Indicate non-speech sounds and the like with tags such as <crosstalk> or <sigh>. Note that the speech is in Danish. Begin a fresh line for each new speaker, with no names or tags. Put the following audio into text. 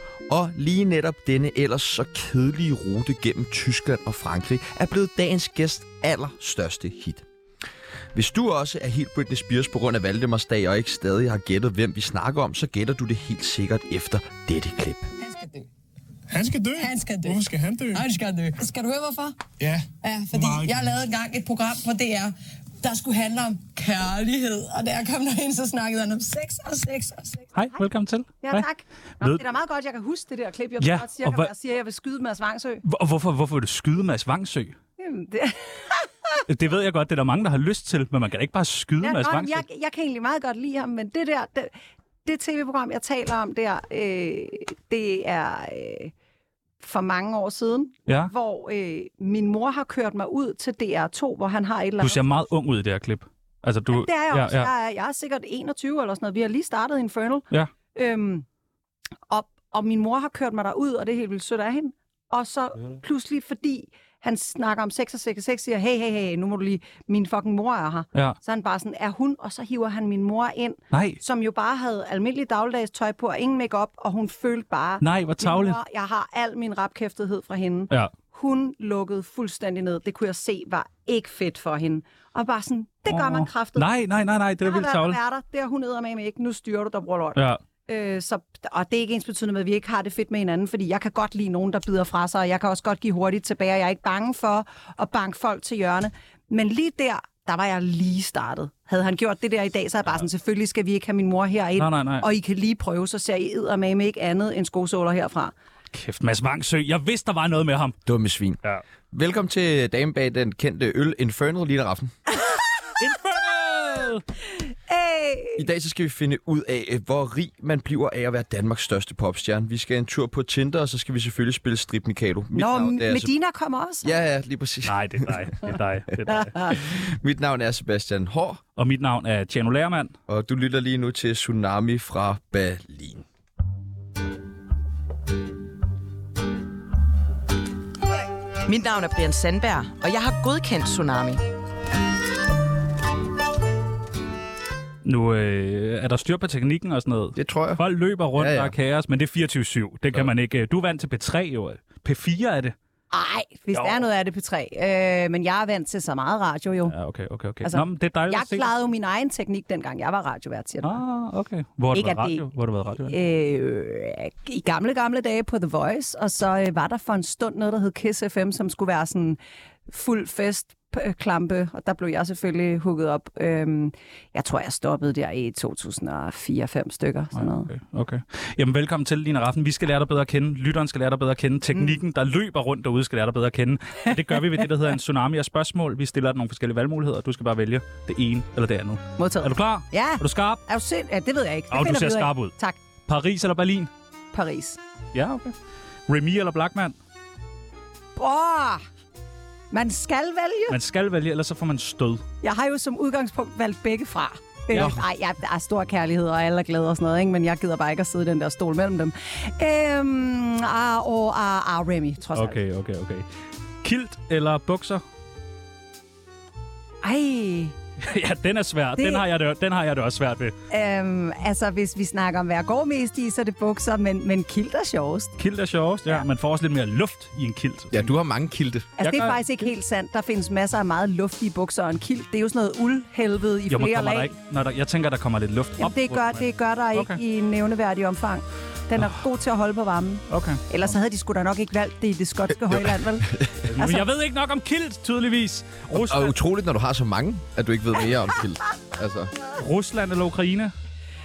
Og lige netop denne ellers så kedelige rute gennem Tyskland og Frankrig er blevet dagens gæst allerstørste hit. Hvis du også er helt Britney Spears på grund af Valdemarsdag og ikke stadig har gættet, hvem vi snakker om, så gætter du det helt sikkert efter dette klip.
Han skal dø.
Han skal dø.
Han skal dø.
Hvorfor skal han dø?
Han skal dø. Skal du høre hvorfor?
Ja.
Ja, fordi
Meget.
jeg lavede engang et program på DR, der skulle handle om kærlighed. Og da jeg kom derind, så snakkede han om sex og sex og sex.
Hej, velkommen til.
Ja, tak. Nå,
Ved-
det er da meget godt, jeg kan huske det der klip. Jeg ved
Ja,
ja, godt cirka,
og
hvad
hvad-
jeg siger, jeg vil skyde Mads Vangsø.
Hvor- Og hvorfor, hvorfor vil du skyde Mads Vangsø?
Jamen, det...
Det ved jeg godt, det er der mange, der har lyst til, men man kan da ikke bare skyde
Ja,
Mads
nå, men
Vangsø.
jeg, jeg kan egentlig meget godt lide ham, men det der, det, det tv-program, jeg taler om der, øh, det er øh, for mange år siden,
Ja.
hvor øh, min mor har kørt mig ud til DR2, hvor han har et eller
Du
andet.
ser meget ung ud i det her klip. Altså, du,
Ja, det er jeg også.
Ja, ja.
Jeg, er, jeg er sikkert 21 eller sådan noget. Vi har lige startet Infernal.
Ja.
Øhm, og, og min mor har kørt mig derud, og det er helt vildt sødt af hende. Og så pludselig, fordi han snakker om 6 og 6 og 6, siger, hey, hey, hey, nu må du lige, min fucking mor er her.
Ja.
Så er han bare sådan, er hun, og så hiver han min mor ind,
Nej,
som jo bare havde almindelig dagligdags tøj på og ingen makeup, og hun følte bare,
nej, hvor
min
tavligt.
mor, jeg har al min rapkæftethed fra hende
Ja.
hun lukkede fuldstændig ned. Det kunne jeg se var ikke fedt for hende. Og bare sådan, det gør man
Åh.
kraftet.
Nej, nej, nej, nej, det er
det er
vildt tavligt.
der, det har hun med ikke. Nu styrer du dig, bror lort.
Ja.
Øh, så, og det er ikke ens betydende med, at vi ikke har det fedt med hinanden, fordi jeg kan godt lide nogen, der bider fra sig, og jeg kan også godt give hurtigt tilbage, og jeg er ikke bange for at banke folk til hjørne. Men lige der, der var jeg lige startet. Havde han gjort det der i dag, så er jeg bare sådan, selvfølgelig skal vi ikke have min mor herind,
Nej, nej, nej.
og I kan lige prøve, så ser I med ikke andet end skosåler herfra.
Kæft, Mads Vangsø. Jeg vidste, der var noget med ham.
Dumme svin.
Ja.
Velkommen til damen bag den kendte øl Inferno lige aften.
<laughs> Infernal!
Hey!
I dag så skal vi finde ud af, øh, hvor rig man bliver af at være Danmarks største popstjerne. Vi skal en tur på Tinder, og så skal vi selvfølgelig spille Strip Mikado. Mit
Nå,
navn er Seb-
Medina kommer også.
Ja, ja, lige præcis.
Nej, det er dig. Det er dig. Det
<laughs>
er dig.
<laughs> Mit navn er Sebastian Hår,
Og mit navn er Tjano Lærmand.
og du lytter lige nu til Tsunami fra Berlin.
Mit navn er Brian Sandberg, og jeg har godkendt Tsunami.
Nu øh, er der styr på teknikken og sådan noget.
Det tror jeg.
Folk løber rundt,
Ja,
ja,
ja.
ja. der er kaos, men det er 24-7. Det kan man ikke. øh, Du er vant til P3 jo. P4 er det.
Nej, hvis
Jo.
jo. der er noget af det på tre. Øh, men jeg er vant til så meget radio jo. Ja,
Ja, okay, okay, okay. Altså,
Altså,
Nå, men det er dejligt
jeg
at se.
klarede jo min egen teknik, dengang jeg var radiovært, siger du.
Ah, okay. Hvor har du
Ikke,
været
at det
radio?
ikke-
Hvor har du været radio?
Øh, I gamle, gamle dage på The Voice, og så øh, var der for en stund noget, der hed Kiss FM, som skulle være sådan fuld fest p- øh, klampe, og der blev jeg selvfølgelig hugget op. Øhm, jeg tror, jeg stoppede der i 2004-5 stykker. Sådan noget.
Okay, okay. Jamen, velkommen til, Lina Raffen. Vi skal lære dig bedre at kende. Lytteren skal lære dig bedre at kende.
Mm.
Teknikken, der løber rundt derude, skal lære dig bedre at kende. Og det gør vi ved det, der hedder en tsunami af spørgsmål. Vi stiller dig nogle forskellige valgmuligheder, og du skal bare vælge det ene eller det andet.
Modtaget.
Er du klar?
Ja.
Er du skarp?
Er du sind? Ja, det ved jeg ikke. Det
Åh, du
finder
ser
vi af.
skarp ud.
Tak.
Paris eller Berlin?
Paris.
Ja, okay. Remy eller Blackman?
Åh, man skal vælge.
Man skal vælge, ellers så får man stød.
Jeg har jo som udgangspunkt valgt begge fra. Øh, ej, jeg, der er stor kærlighed, og alle er glade og sådan noget, ikke? men jeg gider bare ikke at sidde i den der stol mellem dem. Øhm, ah, og ah, ah, Remy, trods alt.
Okay, okay, okay. Kilt eller bukser? <laughs>
Ej,
ja, den er svær.
Det-
Den, har jeg det, den har jeg det også svært ved.
øhm, altså hvis vi snakker om, hvad jeg går mest i, så er det bukser, men, men kilt er sjovest.
Kilt er sjovest, ja. Man får også lidt mere luft i en kilt.
Ja, du har mange kilte.
Altså,
Jeg
det er
gør-
faktisk ikke helt sandt. Der findes masser af meget luftige bukser og en kilt. Det er jo sådan noget uldhelvede i
Jo, men
flere
kommer der
lag.
ikke... Nå, der, jeg tænker, der kommer lidt luft
Jamen,
op.
det, gør, det gør der ikke
Okay.
okay. i nævneværdig omfang. Den er god til at holde på varmen.
Okay.
Ellers havde de sgu da nok ikke valgt det i det skotske højland, vel?
<laughs> Altså... Jeg ved ikke nok om kilt, tydeligvis.
Og
Rusland,
utroligt, når du har så mange, at du ikke ved mere om
<laughs>
kilt. Altså,
Rusland eller Ukraine?